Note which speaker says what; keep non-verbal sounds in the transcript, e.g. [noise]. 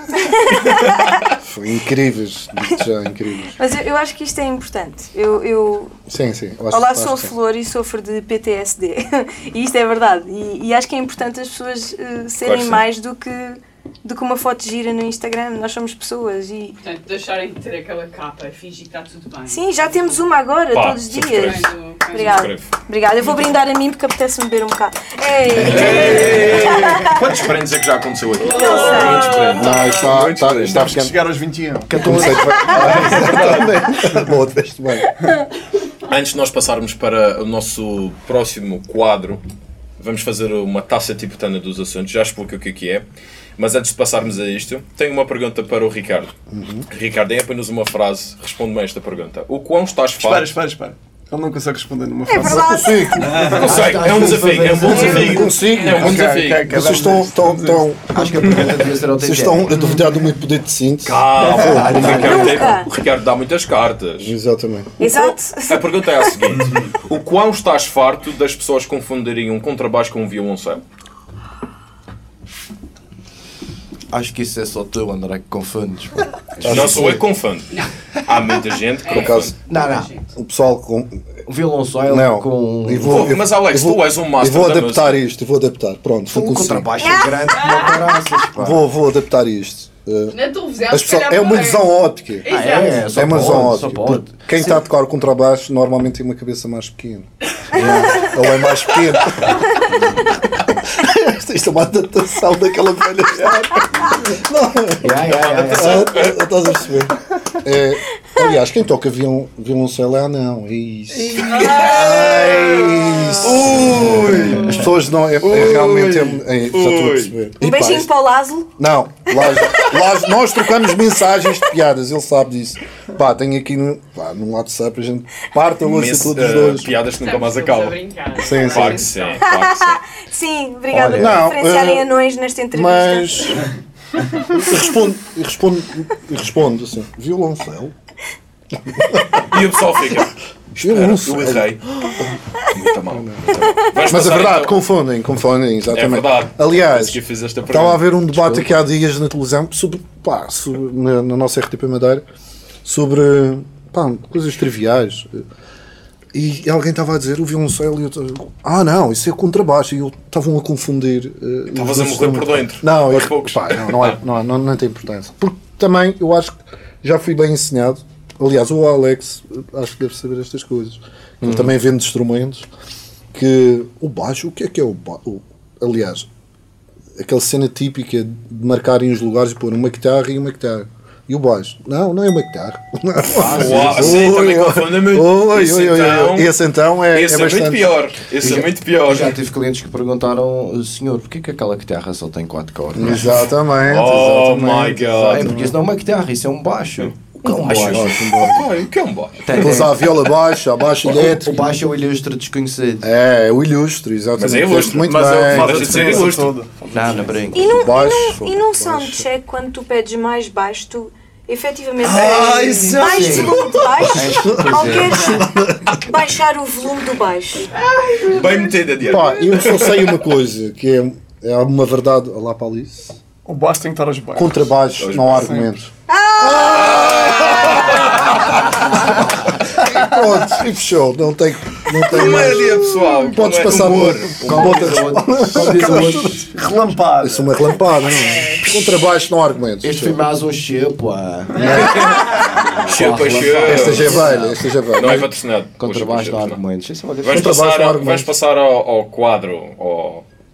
Speaker 1: Foi incríveis, já, incríveis.
Speaker 2: Mas eu, eu acho que isto é importante. Eu, eu-
Speaker 1: Sim, sim. eu acho-
Speaker 2: olá,
Speaker 1: acho
Speaker 2: sou a
Speaker 1: sim.
Speaker 2: Flor e sofro de PTSD. e isto é verdade. E, e acho que é importante as pessoas eh, serem
Speaker 3: sim.
Speaker 2: mais do que, do que uma foto gira no Instagram. Nós somos pessoas e.
Speaker 4: Portanto, deixarem de ter aquela capa e fingir que está tudo bem.
Speaker 2: Sim, já temos uma agora,
Speaker 3: Pá,
Speaker 2: todos os dias. Obrigada. Obrigada. Eu vou brindar a mim porque apetece-me beber um bocado. Ei!
Speaker 3: Quantos prendes é que já aconteceu aqui?
Speaker 2: sei.
Speaker 3: Muitos prendes.
Speaker 1: Não, está, está, está
Speaker 5: que
Speaker 1: ficando.
Speaker 5: chegar aos 21.
Speaker 1: Cantou um seito bem. [laughs] Boa, fez bem.
Speaker 3: Antes de nós passarmos para o nosso próximo quadro, vamos fazer uma taça tibetana dos assuntos. Já explico o que é que é. Mas antes de passarmos a isto, tenho uma pergunta para o Ricardo. Ricardo, é apenas uma frase. Responde-me a esta pergunta. O quão estás
Speaker 5: Espera,
Speaker 3: farto?
Speaker 5: espera, espera. Ele não consegue responder numa
Speaker 2: É
Speaker 5: frase.
Speaker 2: verdade. [laughs]
Speaker 3: Não sei, é um desafio. É um bom desafio.
Speaker 1: Consigo.
Speaker 3: É um bom desafio.
Speaker 1: Vocês estão, estão, estão,
Speaker 6: Acho que a pergunta devia ser ao
Speaker 1: vocês estão a duvidar do meu poder de síntese.
Speaker 3: Calma, o Ricardo,
Speaker 2: Nunca.
Speaker 3: tem- o Ricardo dá muitas cartas.
Speaker 1: Exatamente.
Speaker 2: Exato.
Speaker 3: A pergunta é a seguinte: O quão estás farto das pessoas confundirem um contrabaixo com um violoncelo?
Speaker 6: Acho que isso é só tu, André, que confundes. [laughs]
Speaker 3: Não sou eu que confundo. Há muita gente que
Speaker 1: Por acaso,
Speaker 3: confunde.
Speaker 6: Não, não.
Speaker 1: o pessoal com.
Speaker 6: O violoncelo
Speaker 1: Não.
Speaker 6: com.
Speaker 1: Vou-
Speaker 3: Oh, mas Alex,
Speaker 1: eu vou-
Speaker 3: tu és um
Speaker 1: Eu
Speaker 3: master
Speaker 1: vou
Speaker 3: da
Speaker 1: adaptar isto, eu vou adaptar. Pronto, vou
Speaker 6: O
Speaker 1: conseguir.
Speaker 6: contrabaixo é grande como o caraças, pá.
Speaker 1: Vou, vou adaptar isto. Uh,
Speaker 4: Na televisão,
Speaker 1: as pessoas, é uma visão óptica.
Speaker 6: Ah, é,
Speaker 1: é uma
Speaker 6: pode.
Speaker 1: porque Quem está a tocar o contrabaixo normalmente tem uma cabeça mais pequena. Ele é mais pequeno. Isto é uma adaptação daquela velha [laughs] história.
Speaker 6: Yeah, yeah, yeah, yeah.
Speaker 1: Ah, Estás a perceber? É, aliás, quem toca violon, violoncelo é anão. É isso. É isso. As pessoas não. É, é realmente. É, é, já estou a perceber.
Speaker 2: Um
Speaker 1: E
Speaker 2: beijinho para o Lázaro.
Speaker 1: Não, lá, lá- nós trocamos mensagens de piadas, ele sabe disso. Pá, tenho aqui no, pá, no WhatsApp, a gente parte a louça todos os
Speaker 3: eh,
Speaker 1: dois.
Speaker 3: piadas que nunca mais acabam.
Speaker 1: Sim, sim.
Speaker 3: Claro que sim, claro que sim. [laughs]
Speaker 2: Sim, obrigada por
Speaker 1: não,
Speaker 2: referenciarem
Speaker 1: eh,
Speaker 2: anões nesta entrevista.
Speaker 1: Mas. Eu respondo, eu respondo, assim: violoncelo?
Speaker 3: E o pessoal fica. Espera, eu errei. Muito mal.
Speaker 1: Mas é verdade,
Speaker 3: então-
Speaker 1: confundem, confundem,
Speaker 3: É
Speaker 1: exatamente.
Speaker 3: verdade.
Speaker 1: Aliás, Estava a haver um debate aqui há dias na televisão sobre, pá, sobre- na, na nossa RTP Madeira sobre pá, coisas triviais. E alguém estava a dizer o violoncelo e eu estava, ah não, isso é contrabaixo. E eu estavam a confundir. os
Speaker 3: Estavas a morrer por dentro.
Speaker 1: Não, eu-
Speaker 3: poucos.
Speaker 1: pá, não, não, é, não, é- não, não tem importância. Porque também eu acho que já fui bem ensinado. Aliás, o Alex eh, acho que deve saber estas coisas. Ele também vende instrumentos. Que o baixo, o que é que é o baixo? Aliás, aquela cena típica de marcarem os lugares e pôr uma guitarra e uma guitarra. E o baixo? Não, não é uma guitarra.
Speaker 3: Uau, sim, também confunde muito.
Speaker 1: Oi,
Speaker 3: Esse então-.
Speaker 1: Esse então é,
Speaker 3: Esse
Speaker 1: é
Speaker 3: é muito pior. Esse é muito pior.
Speaker 6: Já tive clientes que perguntaram, senhor, porquê que aquela guitarra só tem quatro cordas?
Speaker 1: Exatamente.
Speaker 3: Oh
Speaker 1: exatamente.
Speaker 3: my
Speaker 6: Ah,
Speaker 3: god.
Speaker 6: porque isso não é uma guitarra, isso é um baixo. O que é um
Speaker 3: baixo? [laughs] o que é um baixo?
Speaker 1: Depois há a viola baixa, a baixa [laughs]
Speaker 6: O
Speaker 1: elétrica.
Speaker 6: baixo é o ilustre desconhecido.
Speaker 1: É, é o ilustre, exatamente.
Speaker 3: Mas é ilustre,
Speaker 1: muito
Speaker 5: Mas
Speaker 1: bem.
Speaker 5: faz a
Speaker 3: Deixa de ser ilustre.
Speaker 6: Não, não brinco.
Speaker 2: E num,
Speaker 1: Baixo,
Speaker 2: e e quando tu pedes mais baixo, tu, efetivamente.
Speaker 5: Ah, isso é
Speaker 2: baixo, baixo,
Speaker 6: Pois
Speaker 2: ou
Speaker 6: é.
Speaker 2: queres baixar o volume do baixo?
Speaker 3: Bem metida, Diana.
Speaker 1: Pá, eu só sei uma coisa, que é, é uma verdade. Olá, para Alice.
Speaker 5: O baixo tem que estar aos baixos.
Speaker 1: Contra baixo, não há argumentos. [laughs] Pronto, e fechou. Não tem. Não tem mais.
Speaker 3: Comédia, pessoal.
Speaker 1: Podes
Speaker 3: Comédia.
Speaker 1: passar
Speaker 3: Humor.
Speaker 1: por.
Speaker 6: Como diz o outro- como diz o outro,
Speaker 5: Relampada.
Speaker 1: Isso é uma relampada, não é? Contra baixo, não há argumentos.
Speaker 6: este foi mais um chipo, ah.
Speaker 3: Chupa,
Speaker 1: Esta já é velha, esta já é velha.
Speaker 3: Não é patrocinado.
Speaker 6: Contra
Speaker 3: Puxa,
Speaker 6: baixo
Speaker 3: puxa,
Speaker 6: não há argumentos.
Speaker 1: Baixo
Speaker 3: passar, ao quadro, ou